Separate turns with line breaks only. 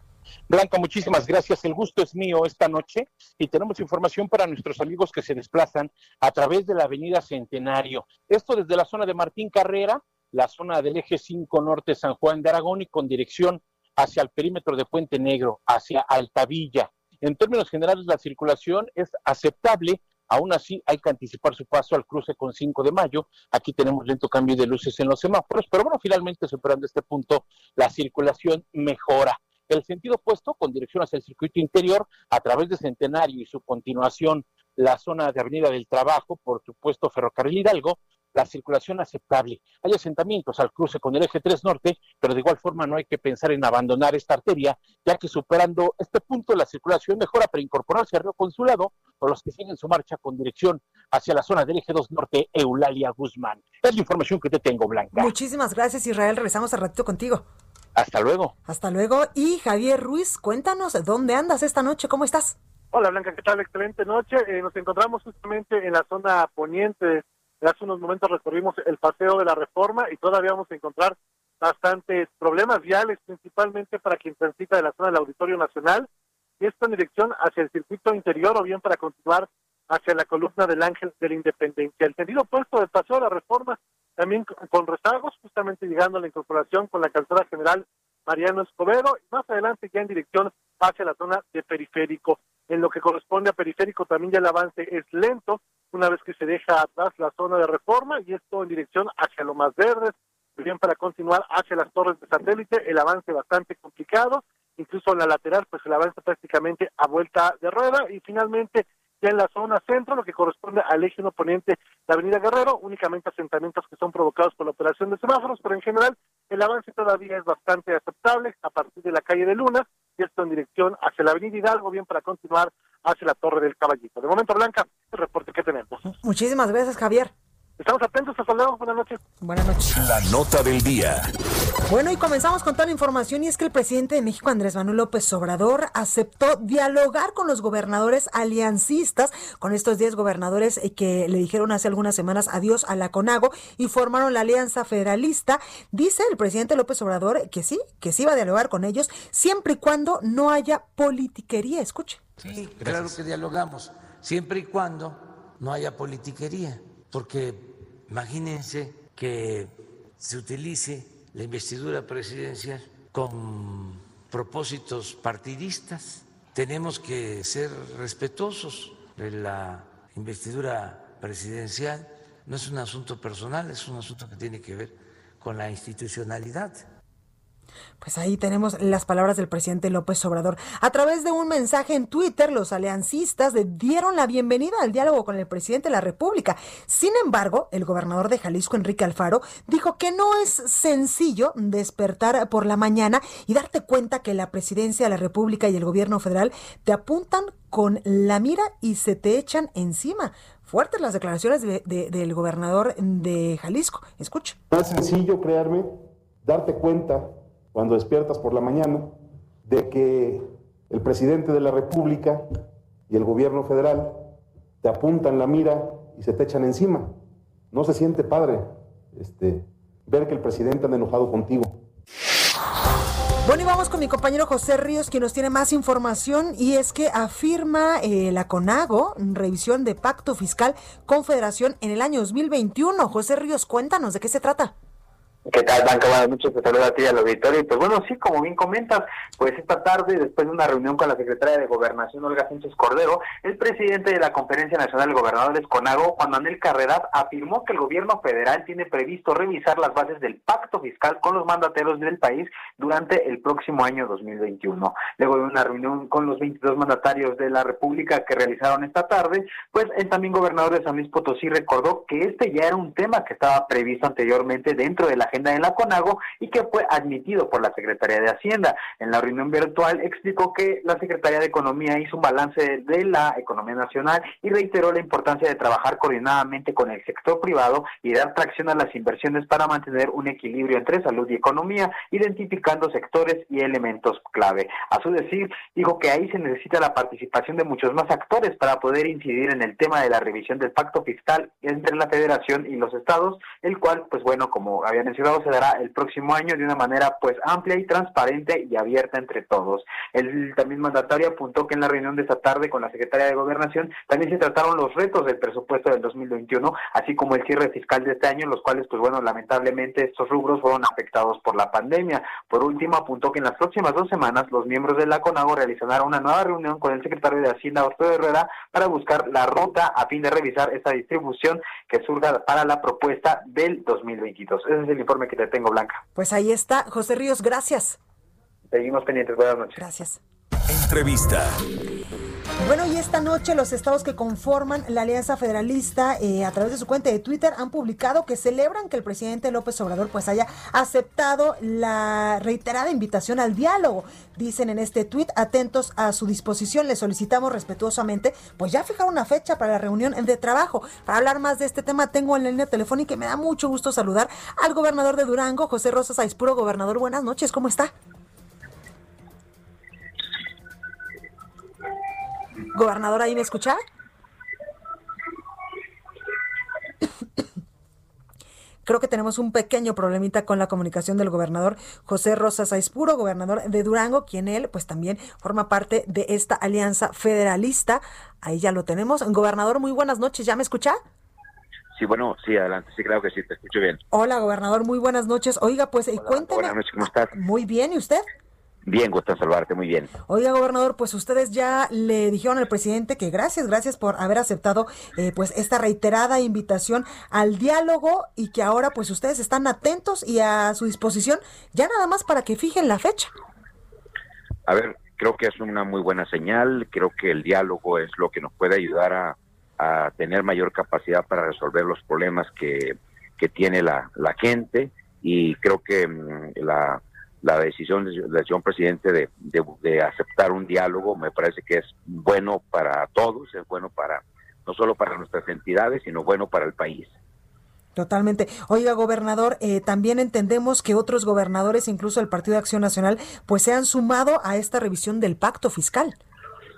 Blanca, muchísimas gracias. El gusto es mío esta noche y tenemos información para nuestros amigos que se desplazan a través de la Avenida Centenario. Esto desde la zona de Martín Carrera la zona del eje 5 norte San Juan de Aragón y con dirección hacia el perímetro de Puente Negro, hacia Altavilla. En términos generales, la circulación es aceptable, Aún así, hay que anticipar su paso al cruce con 5 de mayo. Aquí tenemos lento cambio de luces en los semáforos, pero bueno, finalmente superando este punto, la circulación mejora. El sentido opuesto, con dirección hacia el circuito interior, a través de Centenario y su continuación, la zona de Avenida del Trabajo, por supuesto, Ferrocarril Hidalgo, la circulación aceptable. Hay asentamientos al cruce con el eje 3 norte, pero de igual forma no hay que pensar en abandonar esta arteria, ya que superando este punto la circulación mejora para incorporarse al río Consulado o los que siguen su marcha con dirección hacia la zona del eje 2 norte, Eulalia Guzmán. Es la información que te tengo, Blanca.
Muchísimas gracias, Israel. Regresamos al ratito contigo.
Hasta luego.
Hasta luego. Y Javier Ruiz, cuéntanos, ¿dónde andas esta noche? ¿Cómo estás?
Hola Blanca, ¿qué tal? Excelente noche. Eh, nos encontramos justamente en la zona poniente Hace unos momentos recorrimos el paseo de la reforma y todavía vamos a encontrar bastantes problemas viales, principalmente para quien transita de la zona del Auditorio Nacional, y esto en dirección hacia el circuito interior o bien para continuar hacia la columna del Ángel de la Independencia. El sentido opuesto del paseo de la reforma, también con rezagos, justamente llegando a la incorporación con la calzada general Mariano Escobedo, y más adelante ya en dirección hacia la zona de periférico. En lo que corresponde a periférico también ya el avance es lento, una vez que se deja atrás la zona de reforma y esto en dirección hacia lo más verdes, bien para continuar hacia las torres de satélite, el avance bastante complicado, incluso en la lateral pues el avance prácticamente a vuelta de rueda y finalmente ya en la zona centro, lo que corresponde al eje oponente de Avenida Guerrero, únicamente asentamientos que son provocados por la operación de semáforos, pero en general el avance todavía es bastante aceptable a partir de la calle de Luna, y esto en dirección hacia la Avenida Hidalgo, bien para continuar hacia la Torre del Caballito. De momento, Blanca, el reporte que tenemos.
Muchísimas gracias, Javier.
Estamos atentos, hasta luego, buenas noches.
Buenas noches.
La nota del día.
Bueno, y comenzamos con toda la información y es que el presidente de México, Andrés Manuel López Obrador, aceptó dialogar con los gobernadores aliancistas, con estos 10 gobernadores eh, que le dijeron hace algunas semanas adiós a la CONAGO y formaron la Alianza Federalista. Dice el presidente López Obrador que sí, que sí va a dialogar con ellos siempre y cuando no haya politiquería. Escuche.
Sí, claro que dialogamos, siempre y cuando no haya politiquería, porque imagínense que se utilice la investidura presidencial con propósitos partidistas. Tenemos que ser respetuosos de la investidura presidencial. No es un asunto personal, es un asunto que tiene que ver con la institucionalidad.
Pues ahí tenemos las palabras del presidente López Obrador. A través de un mensaje en Twitter, los aliancistas dieron la bienvenida al diálogo con el presidente de la República. Sin embargo, el gobernador de Jalisco, Enrique Alfaro, dijo que no es sencillo despertar por la mañana y darte cuenta que la presidencia de la República y el gobierno federal te apuntan con la mira y se te echan encima. Fuertes las declaraciones del gobernador de Jalisco. Escucha.
No es sencillo, crearme, darte cuenta cuando despiertas por la mañana, de que el presidente de la República y el gobierno federal te apuntan la mira y se te echan encima. No se siente padre este, ver que el presidente anda enojado contigo.
Bueno, y vamos con mi compañero José Ríos, quien nos tiene más información, y es que afirma eh, la CONAGO, revisión de pacto fiscal confederación en el año 2021. José Ríos, cuéntanos de qué se trata.
¿Qué tal, Blanca? Buenas noches, te saludo a ti al auditorio. Y pues bueno, sí, como bien comentas, pues esta tarde, después de una reunión con la secretaria de Gobernación, Olga Sánchez Cordero, el presidente de la Conferencia Nacional de Gobernadores, CONAGO, Juan Manuel Carreras, afirmó que el gobierno federal tiene previsto revisar las bases del pacto fiscal con los mandateros del país durante el próximo año 2021. Luego de una reunión con los 22 mandatarios de la República que realizaron esta tarde, pues el también gobernador de San Luis Potosí recordó que este ya era un tema que estaba previsto anteriormente dentro de la agenda de la CONAGO y que fue admitido por la Secretaría de Hacienda. En la reunión virtual explicó que la Secretaría de Economía hizo un balance de la economía nacional y reiteró la importancia de trabajar coordinadamente con el sector privado y dar tracción a las inversiones para mantener un equilibrio entre salud y economía, identificando sectores y elementos clave. A su decir, dijo que ahí se necesita la participación de muchos más actores para poder incidir en el tema de la revisión del pacto fiscal entre la federación y los estados, el cual, pues bueno, como había mencionado, se dará el próximo año de una manera pues amplia y transparente y abierta entre todos. El también mandatario apuntó que en la reunión de esta tarde con la Secretaría de Gobernación también se trataron los retos del presupuesto del 2021, así como el cierre fiscal de este año, los cuales pues bueno, lamentablemente estos rubros fueron afectados por la pandemia. Por último, apuntó que en las próximas dos semanas los miembros de la CONAGO realizarán una nueva reunión con el secretario de Hacienda, Arturo Herrera, para buscar la ruta a fin de revisar esta distribución que surga para la propuesta del 2022. Ese es el informe que te tengo, Blanca.
Pues ahí está. José Ríos, gracias.
Seguimos pendientes. Buenas noches.
Gracias.
Entrevista.
Bueno, y esta noche los estados que conforman la Alianza Federalista eh, a través de su cuenta de Twitter han publicado que celebran que el presidente López Obrador pues haya aceptado la reiterada invitación al diálogo. Dicen en este tuit, atentos a su disposición, le solicitamos respetuosamente pues ya fijar una fecha para la reunión de trabajo. Para hablar más de este tema tengo en la línea telefónica y me da mucho gusto saludar al gobernador de Durango, José Rosas Aispuro. Gobernador, buenas noches, ¿cómo está? Gobernador, ¿ahí me escucha? Creo que tenemos un pequeño problemita con la comunicación del gobernador José Rosas Aispuro, gobernador de Durango, quien él pues también forma parte de esta alianza federalista. Ahí ya lo tenemos. Gobernador, muy buenas noches. ¿Ya me escucha?
Sí, bueno, sí, adelante. Sí, claro que sí, te escucho bien.
Hola, gobernador, muy buenas noches. Oiga, pues
Hola,
cuénteme.
Buenas noches, ¿cómo estás?
Muy bien, ¿y usted?
Bien, gusto saludarte, muy bien.
Oiga, gobernador, pues ustedes ya le dijeron al presidente que gracias, gracias por haber aceptado eh, pues esta reiterada invitación al diálogo y que ahora pues ustedes están atentos y a su disposición ya nada más para que fijen la fecha.
A ver, creo que es una muy buena señal, creo que el diálogo es lo que nos puede ayudar a, a tener mayor capacidad para resolver los problemas que, que tiene la, la gente y creo que mm, la la decisión del decisión presidente de, de, de, aceptar un diálogo me parece que es bueno para todos, es bueno para no solo para nuestras entidades, sino bueno para el país.
Totalmente. Oiga, gobernador, eh, también entendemos que otros gobernadores, incluso el Partido de Acción Nacional, pues se han sumado a esta revisión del pacto fiscal.